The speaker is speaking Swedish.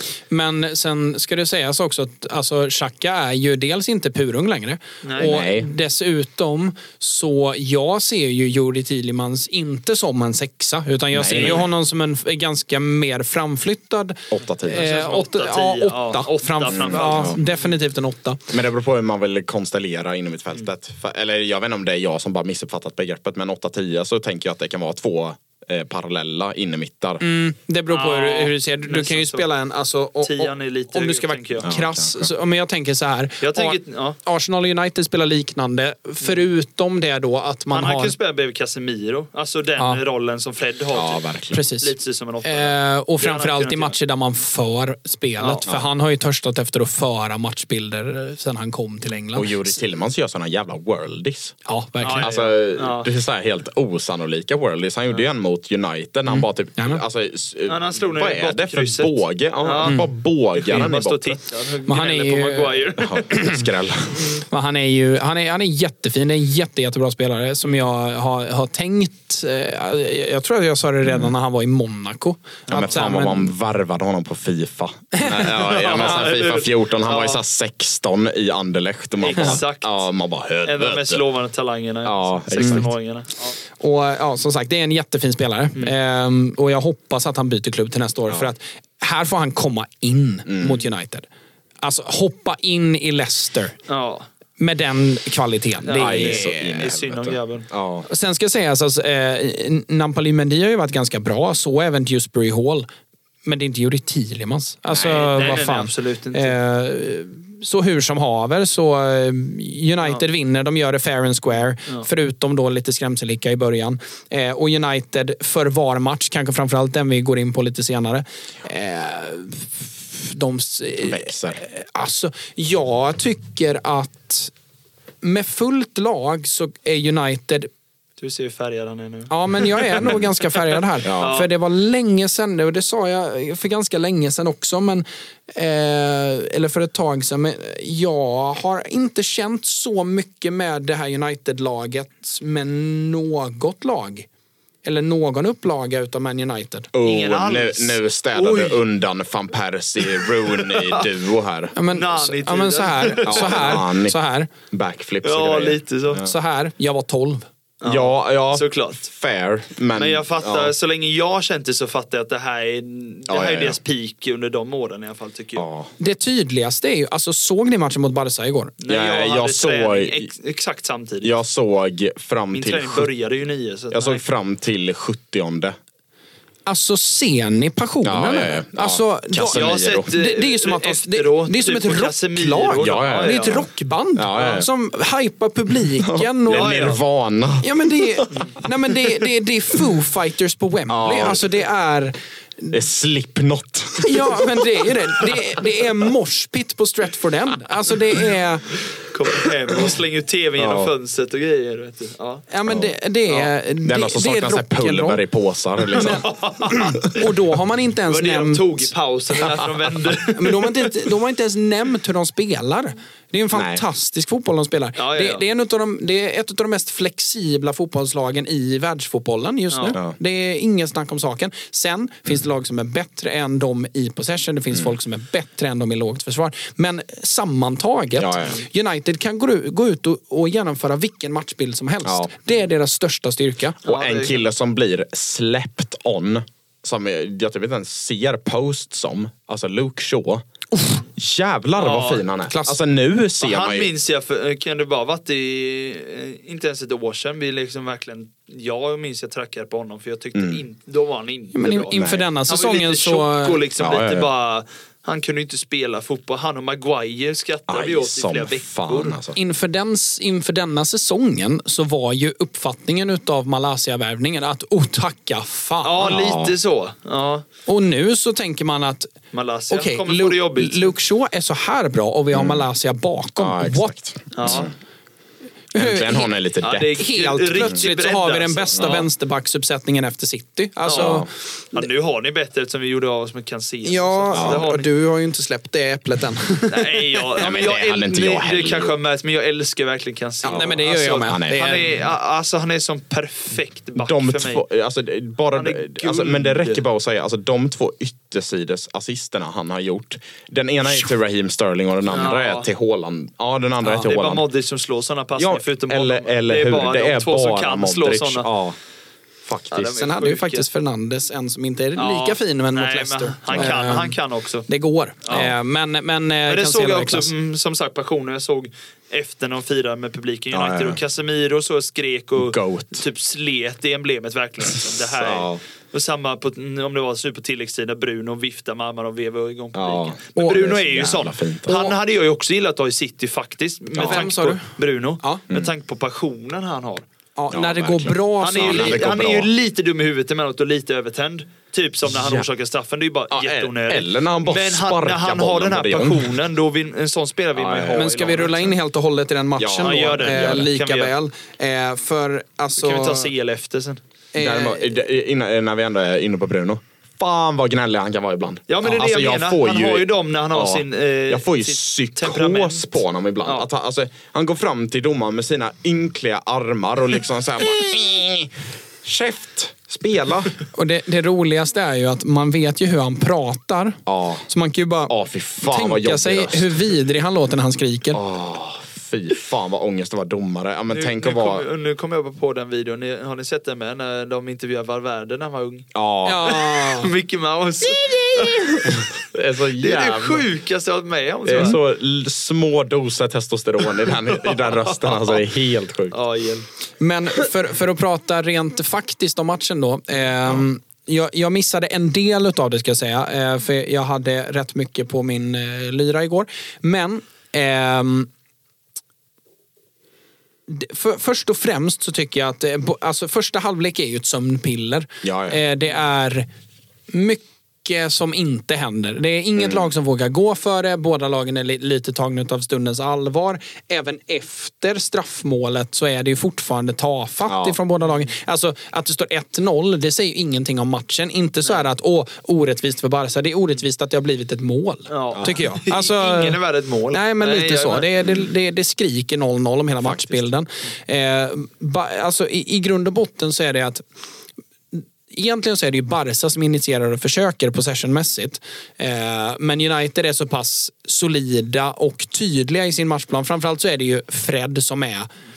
Men sen ska det sägas också att alltså, Xhaka är ju dels inte purung längre. Nej. och Nej. dessutom så jag ser ju Juri Tillemans inte som en sexa. Utan jag Nej, ser ju honom som en ganska mer framflyttad. Åtta, tio. Eh, åtta, åtta, ja, tio. åtta. Ja, åtta Fram, framförallt. ja, definitivt en åtta. Men det beror på hur man vill konstellera inom ett fältet. Eller jag vet inte om det är jag som bara missuppfattat begreppet, men 8-10 så tänker jag att det kan vara två eh, parallella innermittar. Mm, det beror på Ja, hur, hur du ser. Du nästan kan ju spela en... Alltså, och, Tian är lite om du ska vara jag. Ja, krass. kanske. så, men jag tänker så här. Jag tänker, ja. Arsenal och United spelar liknande. Förutom det då att man Han har... kunnat spela bredvid Casemiro. Alltså den Ja. rollen som Fred har. Ja, typ. verkligen. Precis. Lite som en åtta. Eh, och Det han framförallt i matcher där man för spelet. Ja, för ja. han har ju törstat efter att föra matchbilder eh, sen han kom till England. Och Juri Tillemans gör såna jävla worldies. Ja, verkligen. Ja, Alltså, Ja. det är så här helt osannolika worldies. Han gjorde ju en mot United när han bara typ... Jajamän. Alltså, s- när han slog vad i är det för bottkrysset. båge? Ja, Ja. Han bara bågar den i bara stå och botten. Men han är ju- på Maguire. Ja, Skräll. Men han är ju han är, han är jättefin. Det är en jätte, jättebra spelare som jag har, har tänkt. Eh, jag tror att jag sa det redan när han var i Monaco. Ja, men Att så här, fan vad men- man värvade honom på Fifa. Nej, ja, ja, men så här, Fifa 14, han var ju så här 16 i Anderlecht. Och man bara, Exakt. Ja, man bara En av de mest helvete. lovande talangerna. Ja, 16-åringarna. Ja. Och ja, som sagt, det är en jättefin spelare. Mm. Ehm, och jag hoppas att han byter klubb till nästa år. För att här får han komma in Mm. mot United. Alltså hoppa in i Leicester Ja. med den kvaliteten. Det Ja, är, det, så är, in i det synd om grabben. Ja. Sen ska sägas att eh, Nampali Mendy har ju varit ganska bra. Så även Dewsbury Hall. Men det är inte Juri Tillemans. Alltså, Nej, nej, vad nej, nej, fan. absolut inte. Eh, så hur som haver så eh, United vinner, de gör det fair and square. Förutom då lite skrämselhicka i början. Eh, och United för var match, kanske framförallt den vi går in på lite senare. Eh, de, eh, Växer. Alltså, jag tycker att med fullt lag så är United Du ser hur färgad han är nu. Ja, men jag är nog ganska färgad här. Ja. För det var länge sedan, och det sa jag för ganska länge sedan också, men, eh, eller för ett tag sedan. Men jag har inte känt så mycket med det här United-laget med något lag. Eller någon upplaga utav Man United. Ingen Oh, nu, alls. nu städar du undan van Persie, Rooney-duo här. Ja, men, Nani ja, men så här, så här, så här, Backflips och Ja, grejer. lite så. så här. Jag var 12. Ja, ja, Såklart. fair. Men, Men jag fattar, Ja. så länge jag har känt det så fattar jag att det här är, det Ja, här är deras peak under de åren i alla fall tycker jag. Ja. Det tydligaste är ju, alltså såg ni matchen mot Barca igår? Ja, jag, jag hade såg- träning ex, exakt samtidigt. Jag såg fram Min till... träning sjut- började ju nio. Så Jag såg nej. fram till 70 Alltså ser ni passionen? Ja, ja, ja. Ja. Alltså, då- Casemiro. Jag har sett Det, det är som att det, efteråt, det är som typ ett rocklag. Ja, ja, ja. Det är ett rockband Ja, ja, ja. som hypar publiken. Och, Ja, ja. Nirvana. Ja, men det, är, nej, men det, det, det är Foo Fighters på Wembley. Ja. Alltså det är... Det är Slipknot. Ja, men det är ju det. Det är, det är morspit på Stratford End. Alltså det är... Kommer hem och slänger tvn genom Ja. fönstret och grejer. Vet du. Ja. Ja, men det, det är... Det enda som det är saknas är pulver i påsar. Liksom. Och då har man inte ens Det var det de nämnt... tog i pausen, det är därför de vände. Men de har, inte, de har inte ens nämnt hur de spelar. Det är en fantastisk fotboll de spelar. Ja, ja, ja. Det, det, är en utav de, det är ett av de mest flexibla fotbollslagen i världsfotbollen just nu. Ja. Det är ingen snack om saken. Sen finns det lag som är bättre än de i possession. Det finns folk som är bättre än de i lågt försvar. Men sammantaget, Ja, United kan gå, ut- gå ut och, och genomföra vilken matchbild som helst. Ja. Det är deras största styrka. Och en kille som blir släppt on, som jag typ inte ens ser post som, alltså Luke Shaw. Jävlar Ja, vad fin han är. klass. Alltså nu ser Han man ju... minns jag, för, kan det bara varit i, eh, inte ens ett år sedan, vi liksom verkligen, jag minns jag trackade på honom för jag tyckte Mm. inte, då var han inte Men in, bra. inför Nej. denna Han var ju säsongen lite så... tjock och liksom Ja, lite ja, ja. bara, han kunde ju inte spela fotboll. Han och Maguire skrattade vi åt i flera veckor. fan alltså. Inför, den, inför denna säsongen så var ju uppfattningen utav Malaysia-värvningen att oh tacka fan. Ja, lite så. Ja. Och nu så tänker man att Malaysia okej, kommer få det Lu- jobbigt. Luke Shaw är så här bra och vi har Malaysia bakom. Ja, What? Ja. Äntligen har ni lite Ja, depp. det är Helt riktigt plötsligt så har vi den alltså. bästa Ja. vänsterbacksuppsättningen efter City. Alltså, Ja. ja. Ja, nu har ni bättre eftersom vi gjorde av oss med Cancelo. Ja, det har du har ju inte släppt det äpplet än. Nej, jag, ja, men jag, det hade inte jag det, det heller. kanske har märkt, men jag älskar verkligen Cancelo. Ja, nej, men det gör jag alltså, med. han är- Han är, alltså, han är som perfekt back De för två, mig. alltså, bara, Han är alltså, men det räcker bara att säga, alltså, de två yttersides assisterna han har gjort. Den ena är till Raheem Sterling och den andra Ja. är till Haaland. Ja, den andra är till Det är bara Haaland. Modric som slår sådana passningar Ja, förutom eller, honom. eller det är hur? bara det de är två som bara kan slå Modric. sådana. Ja, Ja, faktiskt. de Sen hade ju faktiskt Fernandes en som inte är Ja. lika fin men mot Nej, Leicester. men han, kan, Eh, han kan också. Det går. Ja. Eh, Men, men, Men det Cancelo såg jag också, klass. mm, som sagt, passionen. Jag såg efter när de firade med publiken Ja, United ja, ja. och Casemiro så skrek och Goat. typ slet i emblemet verkligen. Liksom. Det här är, Ja. Och samma på, om det var slut på tilläggstid när Bruno viftade med armarna och vevade igång Ja. publiken. Men Och- Bruno är är så ju sån. fint. Han hade jag ju också gillat att ha i City faktiskt. Med Vem tanke sa på du? Bruno. Ja. Med tanke på passionen han har. Ja, Ja, när det verkligen. går bra Han så... är, ju, li- han är ju lite dum i huvudet emellanåt och lite övertänd. Typ som när han Ja. orsakar straffen. Det är ju bara Ja, jätteonödigt. eller när han bara Men han, när han har den här passionen, då vill, en sån spelare vill Ja, man ju ja, ha ja. Men ska vi rulla in helt och hållet i den matchen Ja, då? gör det, Eh, gör det. Lika Kan vi väl. Eh, för alltså... kan vi ta CL efter sen. eh, Däremot, eh, innan, när vi ändå är inne på Bruno. Fan vad gnällig han kan vara ibland. Ja men det är det Alltså, jag menar. får han har ju dem när han har Ja, sin eh, Jag får ju psykos på honom ibland. Ja. Att han, alltså, han går fram till domaren med sina ynkliga armar och liksom såhär bara... Käft! Spela! Och det, det roligaste är ju att man vet ju hur han pratar. Ja. Så man kan ju bara Ja, fy fan vad tänka sig röst. hur vidrig han låter när han skriker. Fy fan vad ångest att vara domare. Ja, men Nu, tänk nu, att vara... kom, nu kommer jag på den videon. Ni, har ni sett den med? När de intervjuar Valverde när han var ung. Ja, Ja. Mickey Mouse. det är så Det är det sjukaste jag har varit med om. Det är så små doser testosteron i den, i den rösten. Alltså, det är helt sjukt. Ja. Men för, för att prata rent faktiskt om matchen då. ehm, jag, jag missade en del av det ska jag säga. eh, för jag hade rätt mycket på min eh, lyra igår. Men ehm, för, först och främst så tycker jag att eh, alltså, första halvlek är ju ett sömnpiller. Ja, ja. Eh, det är mycket som inte händer. Det är inget lag som vågar gå för det. Båda lagen är li- lite tagna av stundens allvar. Även efter straffmålet så är det ju fortfarande tafatt Ja. ifrån båda lagen. Alltså att det står 1-0, det säger ju ingenting om matchen. Inte så här att åh, orättvist för Barca. Det är orättvist att det har blivit ett mål. Ja. Tycker jag. Alltså, Ingen är värd ett mål. Nej, men lite jag- så. Det, det, det, det skriker 0-0 om hela matchbilden. Eh, ba, alltså, i, I grund och botten så är det att Egentligen så är det ju Barca som initierar och försöker possessionmässigt. Eh, men United är så pass solida och tydliga i sin matchplan. Framförallt så är det ju Fred som är